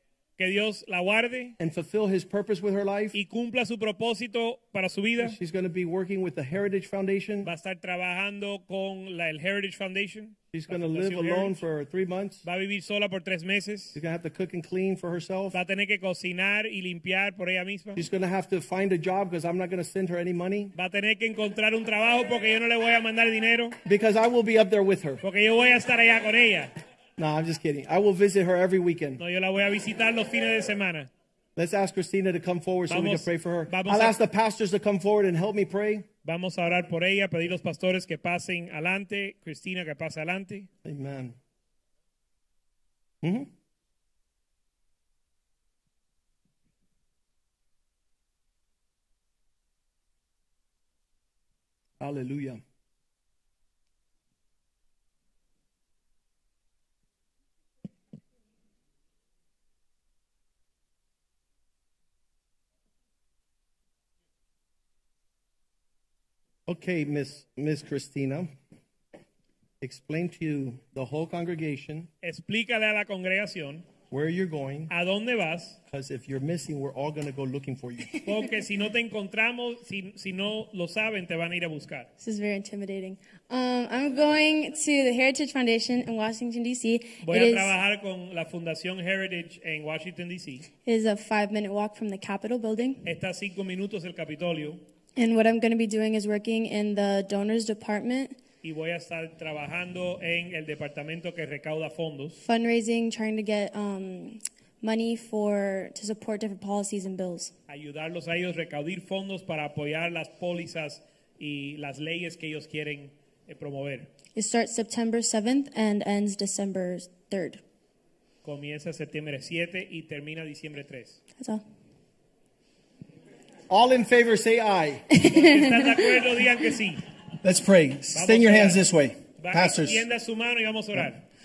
Que Dios la guarde and fulfill his purpose with her life. y cumpla su propósito para su vida. She's going to be working with the Heritage Foundation. Va a estar trabajando con la, el Heritage Foundation. She's going to live alone for three months. Va a vivir sola por tres meses. She's going to have to cook and clean for herself. Va a tener que cocinar y limpiar por ella misma. She's going to have to find a job because I'm not going to send her any money Va a tener que encontrar un trabajo porque yo no le voy a mandar dinero. because I will be up there with her. Porque yo voy a estar allá con ella. No, I'm just kidding. I will visit her every weekend. No, yo la voy a visitar los fines de semana. Let's ask Christina to come forward so we can Vamos- pray for her. vamos I'll a- ask the pastors to come forward and help me pray. Vamos a orar por ella, pedir a los pastores que pasen adelante, Cristina que pase adelante. Amen. hmm Hallelujah. Okay, Miss Miss Christina explain to you the whole congregation Explícale a la congregación where you're going a dónde vas, because if you're missing we're all going to go looking for you porque si no te encontramos, si, si no lo saben, te van a ir a buscar. This is very intimidating. Um, I'm going to the Heritage Foundation in Washington, D.C. Voy It a is, trabajar con la Fundación Heritage en Washington, D.C. it is a five minute walk from the Capitol building. Está a cinco minutos del Capitolio And what I'm going to be doing is working in the donors department, y voy a estar trabajando en el departamento que recauda fondos, fundraising, trying to get um, money for to support different policies and bills. ayudarlos a ellos a recaudar fondos para apoyar las pólizas y las leyes que ellos quieren eh, promover. It starts September 7th and ends December 3rd. Comienza septiembre 7 y termina diciembre 3. That's all. all in favor say aye ¿Están de acuerdo? Digan que sí. let's pray stand your hands this way Va, pastors Extienda su mano y vamos a orar.